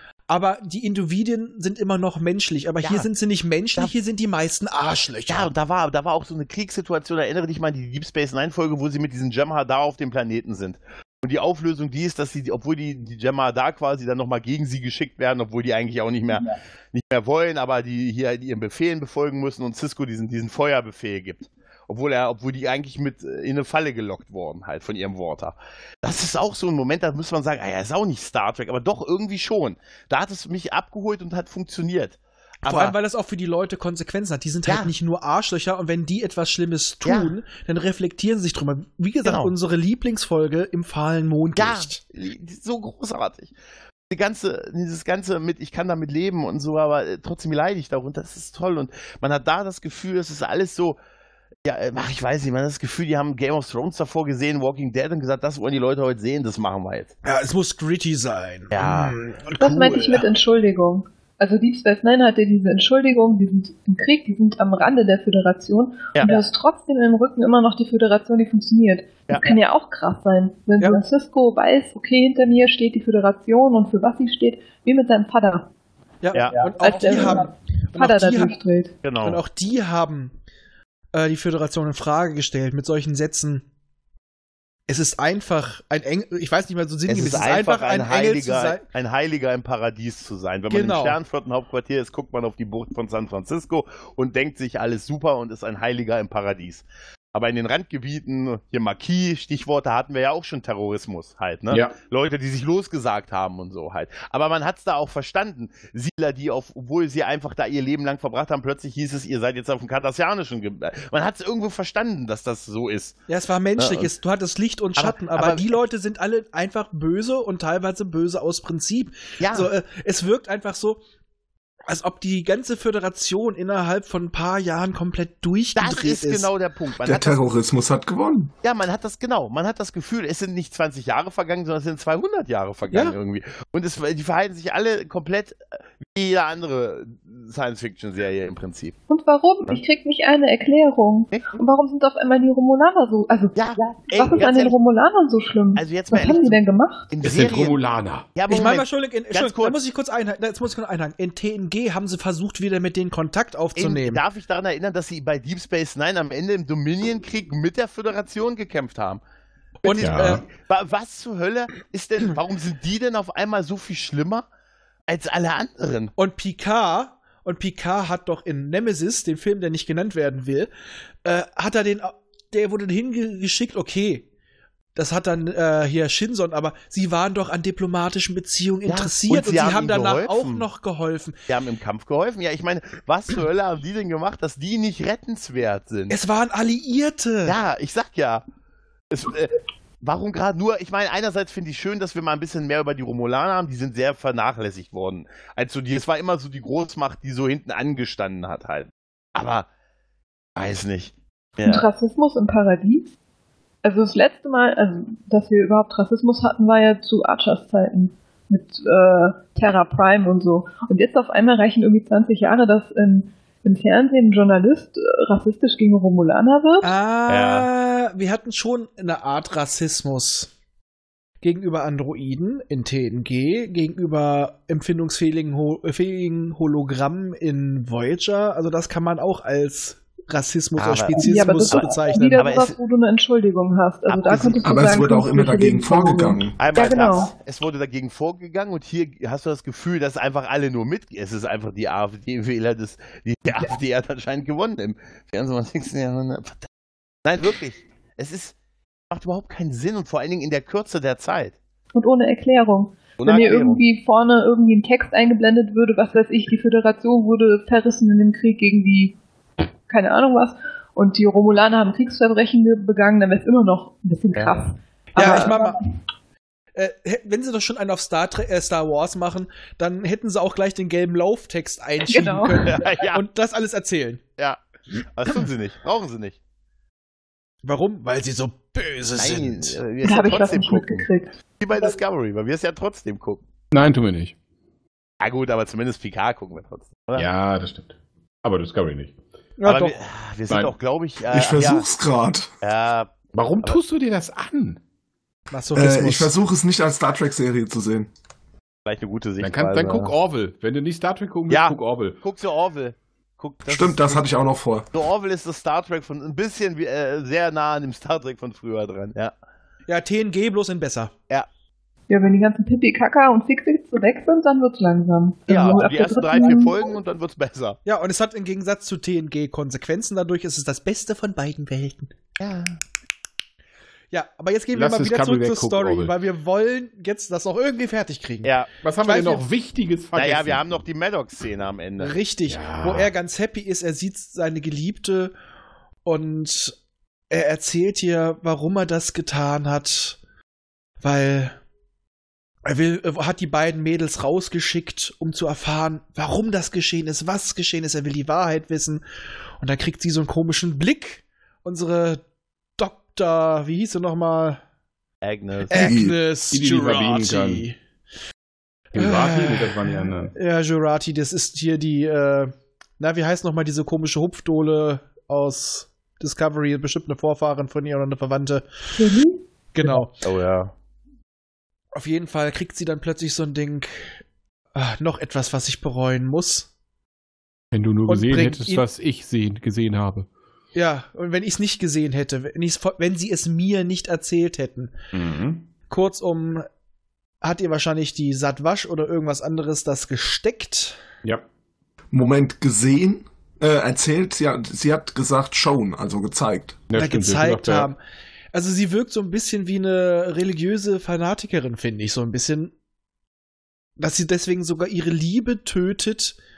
aber die Individuen sind immer noch menschlich. Aber Ja. hier sind sie nicht menschlich, Da- hier sind die meisten Arschlöcher. Ja, und da war, da war auch so eine Kriegssituation. Erinnere dich mal an die Deep Space Nine Folge, wo sie mit diesen Jem'Hadar auf dem Planeten sind. Und die Auflösung, die ist, dass sie, obwohl die, die Jem'Hadar quasi dann nochmal gegen sie geschickt werden, obwohl die eigentlich auch nicht mehr, nicht mehr wollen, aber die hier ihren Befehlen befolgen müssen und Cisco diesen, diesen Feuerbefehl gibt. Obwohl er, obwohl die eigentlich mit äh, in eine Falle gelockt wurden, halt von ihrem Worter. Das ist auch so ein Moment, da muss man sagen, ah ja, ist auch nicht Star Trek, aber doch irgendwie schon. Da hat es mich abgeholt und hat funktioniert. Vor allem, weil das auch für die Leute Konsequenzen hat. Die sind Ja. halt nicht nur Arschlöcher und wenn die etwas Schlimmes Ja. tun, dann reflektieren sie sich drüber. Wie gesagt, Genau. unsere Lieblingsfolge im fahlen Ja, Mondlicht. so großartig. Die ganze, dieses ganze mit, ich kann damit leben und so, aber äh, trotzdem leide ich darunter, das ist toll. Und man hat da das Gefühl, es ist alles so, ja, äh, ach, ich weiß nicht, man hat das Gefühl, die haben Game of Thrones davor gesehen, Walking Dead und gesagt, das wollen die Leute heute sehen, das machen wir jetzt. Ja, es muss gritty sein. Ja. Mm, und Das cool. meinte ich mit Entschuldigung. Also Deep Space Nine hatte diese Entschuldigung, die sind im Krieg, die sind am Rande der Föderation Ja. und du hast trotzdem im Rücken immer noch die Föderation, die funktioniert. Das Ja. kann ja auch krass sein, wenn Ja. Francisco weiß, okay, hinter mir steht die Föderation und für was sie steht, wie mit seinem Vater, Ja, Ja. Und auch als die der haben, und Vater auch da die, haben, durchdreht. Genau. und auch die haben äh, die Föderation in Frage gestellt mit solchen Sätzen. Es ist einfach ein Engel, ich weiß nicht mal so es sinngemäß, ist einfach ein, Engel zu Heiliger, sein. ein Heiliger im Paradies zu sein. Wenn man Genau. im Sternflottenhauptquartier ist, guckt man auf die Bucht von San Francisco und denkt sich alles super und ist ein Heiliger im Paradies. Aber in den Randgebieten, hier Marquis, Stichworte hatten wir ja auch schon Terrorismus halt, ne? Ja. Leute, die sich losgesagt haben und so halt. Aber man hat es da auch verstanden. Siedler, die auf, obwohl sie einfach da ihr Leben lang verbracht haben, plötzlich hieß es, ihr seid jetzt auf dem kardassianischen Gebiet. Man hat es irgendwo verstanden, dass das so ist. Ja, es war menschlich. Ja, und- es, du hattest Licht und Aber- Schatten, aber, aber- die Leute sind alle einfach böse und teilweise böse aus Prinzip. Ja. So, äh, es wirkt einfach so, als ob die ganze Föderation innerhalb von ein paar Jahren komplett durchgedreht das ist, genau der Punkt. Man Der hat das Terrorismus hat gewonnen. Ja, man hat das genau. Man hat das Gefühl, es sind nicht 20 Jahre vergangen, sondern es sind 200 Jahre vergangen Ja. irgendwie. Und es, die verhalten sich alle komplett äh, wie jede andere Science-Fiction-Serie im Prinzip. Und warum? Ich krieg nicht eine Erklärung. Ne? Und warum sind auf einmal die Romulaner so, also Ja, ey, was ganz ist an den ehrlich, Romulanern so schlimm? Also jetzt mal was haben ehrlich, die denn gemacht? in Es sind Serien- Romulaner. Ja, aber Ich meine, Moment, Entschuldigung, in- Entschuldigung kurz. da muss ich kurz einhaken. da- Jetzt muss ich kurz einhaken. In TNG haben sie versucht, wieder mit denen Kontakt in, aufzunehmen. darf ich daran erinnern, dass sie bei Deep Space Nine am Ende im Dominion-Krieg mit der Föderation gekämpft haben? und Ja. äh, Wa- Was zur Hölle ist denn, warum sind die denn auf einmal so viel schlimmer als alle anderen? Und Picard, und Picard hat doch in Nemesis, dem Film, der nicht genannt werden will, äh, hat er den, der wurde hingeschickt, okay. Das hat dann äh, hier Shinson, aber sie waren doch an diplomatischen Beziehungen Ja, interessiert und sie und sie haben haben, ihm danach geholfen. auch noch geholfen. Die haben im Kampf geholfen. Ja, ich meine, was zur Hölle haben die denn gemacht, dass die nicht rettenswert sind? Es waren Alliierte. Ja, ich sag ja. Es, äh, warum gerade nur? Ich meine, einerseits finde ich schön, dass wir mal ein bisschen mehr über die Romulaner haben. Die sind sehr vernachlässigt worden. Also, die, es war immer so die Großmacht, die so hinten angestanden hat halt. Aber, weiß nicht. Und Ja. Rassismus im Paradies? Also das letzte Mal, also, dass wir überhaupt Rassismus hatten, war ja zu Archers Zeiten mit äh, Terra Prime und so. Und jetzt auf einmal reichen irgendwie 20 Jahre, dass in, im Fernsehen ein Journalist äh, rassistisch gegen Romulaner wird. Ah, wir hatten schon eine Art Rassismus gegenüber Androiden in TNG, gegenüber empfindungsfähigen Ho fähigen Hologrammen in Voyager. Also das kann man auch als Rassismus Aber- oder Speziesmus doch bezeichnen. wieder aber sowas, es- wo du eine Entschuldigung hast. Also da Abgesehen- könntest du Aber sagen, es wurde auch immer künstliche dagegen Lebensbedingungen. vorgegangen. Einmal Ja, genau. das. Es wurde dagegen vorgegangen und hier hast du das Gefühl, dass einfach alle nur mit. Es ist einfach die AfD-Wähler, des- die, die AfD hat anscheinend gewonnen im 24. Jahrhundert. Verdammt. Nein, wirklich. Es ist, macht überhaupt keinen Sinn und vor allen Dingen in der Kürze der Zeit. Und ohne Erklärung. Ohne Wenn mir Erklärung. irgendwie vorne irgendwie ein Text eingeblendet würde, was weiß ich, die Föderation wurde verrissen in dem Krieg gegen die, keine Ahnung was, und die Romulaner haben Kriegsverbrechen ge- begangen, dann wäre es immer noch ein bisschen Ja. krass. Ja, Aber- ich mach mal. Äh, hä- wenn sie doch schon einen auf Star, Trek- äh, Star Wars machen, dann hätten sie auch gleich den gelben Lauftext einschieben Genau. können ja, und das alles erzählen. das tun sie nicht. Brauchen sie nicht. Warum? Weil sie so böse sind. äh, wir Da habe ich was trotzdem nicht gucken. mitgekriegt. Wie bei Discovery, weil wir es ja trotzdem gucken. Nein, tun wir nicht. Ja gut, aber zumindest PK gucken wir trotzdem. Oder? Ja, das stimmt. Aber Discovery nicht. Ja, aber doch. Wir, ah, wir sind Nein. doch, glaube ich. Äh, ich versuch's grad. Ja, ja, Warum Aber- tust du dir das an? Äh, ich Masochismus. versuche es nicht als Star Trek-Serie zu sehen. vielleicht eine gute Sicht. äh, Dann, kann, dann guck Orwell. Wenn du nicht Star Trek gucken willst, Ja. guck Orwell. Guck zu Orville. Guck, Stimmt, ist- das hatte ich auch noch vor. So Orville ist das Star Trek von ein bisschen wie, äh, sehr nah an dem Star Trek von früher dran, ja. ja, TNG bloß in besser. Ja, wenn die ganzen Pipi, Kaka und Fickfick so weg sind, dann wird's langsam. Ja, Also ab die der ersten drei, dritten vier Mal- Folgen und dann wird's besser. Ja, und es hat im Gegensatz zu TNG Konsequenzen. Dadurch ist es das Beste von beiden Welten. Ja. Ja, aber jetzt gehen Lass wir mal das wieder zurück Kabel zur weggucken, Story, Orwell. weil wir wollen jetzt das auch irgendwie fertig kriegen. Ja. Was haben wir Weiß denn noch Wichtiges vergessen? Naja, wir haben noch die Maddox-Szene am Ende. Richtig, Ne? Ja. wo er ganz happy ist, er sieht seine Geliebte und er erzählt ihr, warum er das getan hat, weil er will, er hat die beiden Mädels rausgeschickt, um zu erfahren, warum das geschehen ist, was geschehen ist. Er will die Wahrheit wissen und dann kriegt sie so einen komischen Blick. Unsere Doktor, wie hieß sie nochmal? Agnes. Äh. Agnes die die die verbiegen Girardi. Privati? Nee, das waren die anderen. Ja, Jurati, das ist hier die, äh, na, wie heißt nochmal diese komische Hupfdohle aus Discovery, bestimmt eine Vorfahrin von ihr oder eine Verwandte. Mhm. Genau. Oh ja. Auf jeden Fall kriegt sie dann plötzlich so ein Ding, ah, noch etwas, was ich bereuen muss. Wenn du nur Und gesehen bringt hättest, ihn- was ich sehen, gesehen habe. Ja, und wenn ich es nicht gesehen hätte, wenn, ich's vor- wenn sie es mir nicht erzählt hätten. Mhm. Kurzum, hat ihr wahrscheinlich die Satwasch oder irgendwas anderes das gesteckt? Ja. Moment, gesehen? Äh, erzählt? Ja, sie hat gesagt, shown, also gezeigt. Ja, da stimmt, wir gezeigt gesagt, haben. Also sie wirkt so ein bisschen wie eine religiöse Fanatikerin, finde ich, so ein bisschen. Dass sie deswegen sogar ihre Liebe tötet,